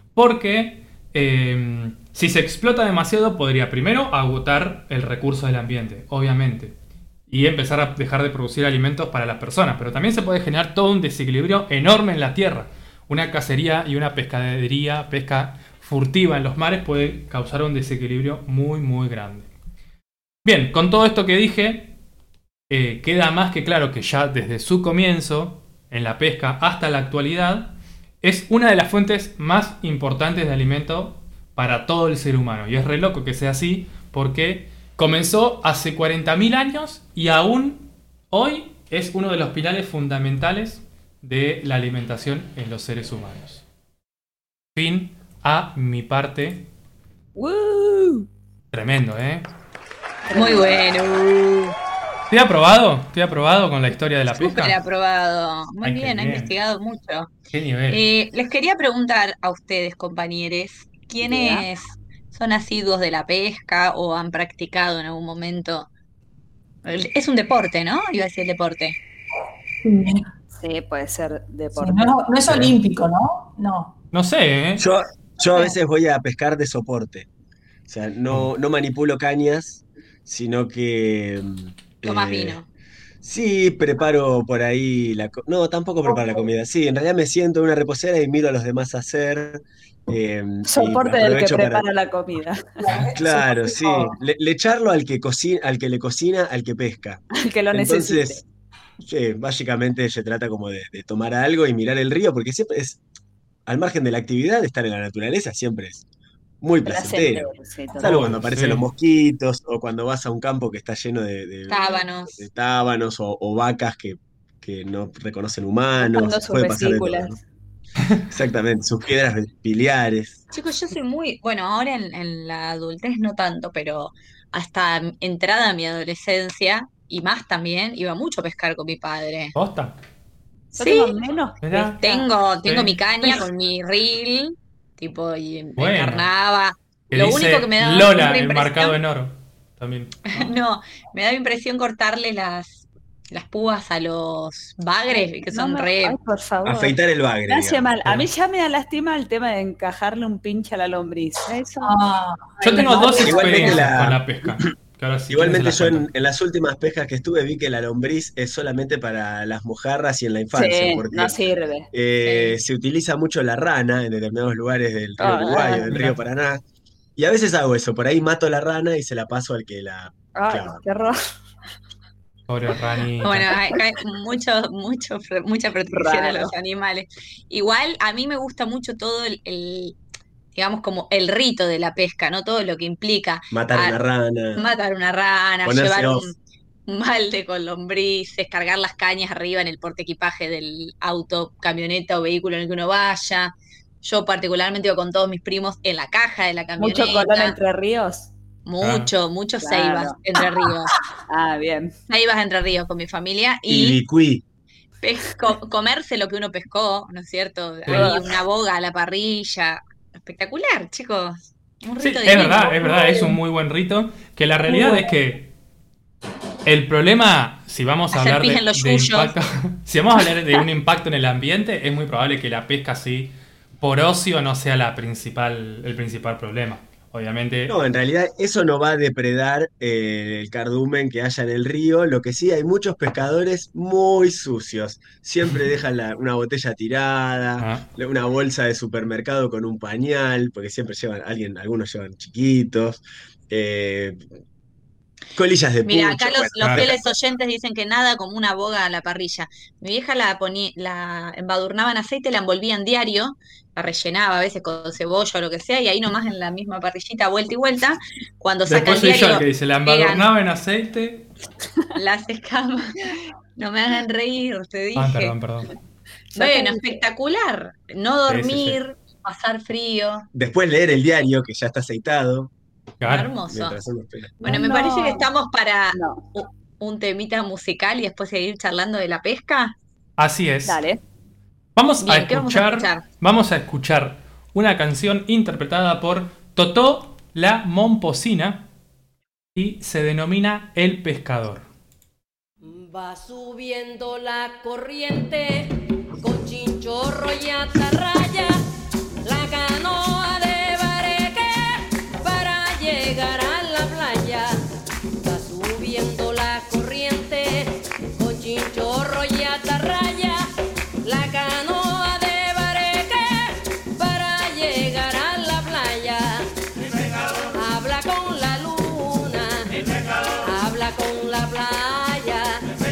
Porque eh, si se explota demasiado podría primero agotar el recurso del ambiente, obviamente, y empezar a dejar de producir alimentos para las personas, pero también se puede generar todo un desequilibrio enorme en la tierra. Una cacería y una pescadería, pesca furtiva en los mares puede causar un desequilibrio muy muy grande. Bien, con todo esto que dije, eh, queda más que claro que ya desde su comienzo, en la pesca hasta la actualidad, es una de las fuentes más importantes de alimento para todo el ser humano. Y es re loco que sea así porque comenzó hace 40.000 años y aún hoy es uno de los pilares fundamentales de la alimentación en los seres humanos. Fin a mi parte. ¡Woo! Tremendo, ¿eh? Muy bueno. ¿Te ha aprobado? ¿Te ha aprobado con la historia de la Súper pesca? aprobado. Muy Ay, bien, ha investigado mucho. ¿Qué nivel? Eh, les quería preguntar a ustedes, compañeros, ¿quiénes son asiduos de la pesca o han practicado en algún momento? El- Es un deporte, ¿no? Iba a decir deporte. Sí. Sí, puede ser Sí, deporte. no, no es olímpico, ¿no? No. No sé, ¿eh? Yo, yo a veces voy a pescar de soporte. O sea, no, no manipulo cañas, sino que. mm, Tomás eh, vino. Sí, preparo por ahí la... No, tampoco preparo la comida. Sí, en realidad me siento en una reposera y miro a los demás hacer. eh, y Soporte del que para- prepara la comida. Claro, sí. Le, le echarlo al que cocina, al que le cocina, al que pesca. El que lo necesite. Sí, básicamente se trata como de, de tomar algo y mirar el río, porque siempre es, al margen de la actividad, estar en la naturaleza siempre es muy placentero. Placentero, sí, total. Salvo cuando aparecen Sí. los mosquitos o cuando vas a un campo que está lleno de, de- Tábanos. de tábanos o, o vacas que, que no reconocen humanos. Sus Puede pasar de todo, vesículas. ¿no? Exactamente, sus piedras biliares. Chicos, yo soy muy, bueno, ahora en, en la adultez no tanto, pero hasta entrada a mi adolescencia y más también, iba mucho a pescar con mi padre. ¿Posta? Sí, tengo menos pesca. tengo, tengo Sí. mi caña con mi reel, tipo, y me Bueno. encarnaba. Lo dice único que me daba Lola, enmarcado en oro. También. No, me daba impresión cortarle las, las púas a los bagres, que No son me- re... Ay, por favor. Afeitar el bagre. Digamos. mal. A mí ya me da lástima el tema de encajarle un pinche a la lombriz. Eso. Ah, Yo tengo no. dos experiencias la- con la pesca. Igualmente yo en, las últimas pescas que estuve vi que la lombriz es solamente para las mojarras y en la infancia, Sí, porque no sirve. eh, Sí. se utiliza mucho la rana en determinados lugares del río Ah, Uruguay o ah, del río Paraná. Y a veces hago eso, por ahí mato la rana y se la paso al que la... Ay, Claro. qué horror. Pobre ranita. Bueno, hay, hay mucho, mucho, mucha protección a los animales. Igual a mí me gusta mucho todo el, el, digamos, como el rito de la pesca, ¿no? Todo lo que implica Matar Ah, una rana. matar una rana, llevar off. un, un balde con lombrices, cargar las cañas arriba en el porte equipaje del auto, camioneta o vehículo en el que uno vaya. Yo particularmente iba con todos mis primos en la caja de la Mucho camioneta. colón entre ríos. Mucho, muchos Claro. ceibas entre ríos. Ah, bien. Ceibas entre ríos con mi familia Y y licuí. comerse lo que uno pescó, ¿no es cierto? Sí. Ahí una boga a la parrilla. Espectacular, chicos. Un Sí, rito es divino. verdad, es verdad, es un muy buen rito. Que la realidad bueno. es que el problema, si vamos a Hacer hablar de, de impacto, si vamos a hablar de un impacto en el ambiente, es muy probable que la pesca sí por ocio no sea la principal, el principal problema. Obviamente. No, en realidad eso no va a depredar eh, el cardumen que haya en el río. Lo que sí, hay muchos pescadores muy sucios. Siempre dejan la- una botella tirada, Ah. una bolsa de supermercado con un pañal, porque siempre llevan, alguien, algunos llevan chiquitos. eh, colillas de Mira, acá los, bueno, los claro. fieles oyentes dicen que nada como una boga a la parrilla. Mi vieja la ponía, la embadurnaba en aceite, la envolvía en diario, la rellenaba a veces con cebolla o lo que sea, y ahí nomás en la misma parrillita, vuelta y vuelta, cuando saca Después el soy yo el diario, que dice, la embadurnaba en aceite. las escamas. No me hagan reír, te dije. Ah, perdón, perdón. Bueno, espectacular. No Sí, sí, sí. dormir, pasar frío. Después leer el diario, que ya está aceitado. Claro. Hermoso. Bueno, me No. parece que estamos para No, un temita musical y después seguir charlando de la pesca. Así es. dale. Vamos, a Bien, ¿qué vamos a escuchar, escuchar? vamos a escuchar una canción interpretada por Totó la Momposina y se denomina El Pescador. Va subiendo la corriente con chinchorro y atarraya, la canoa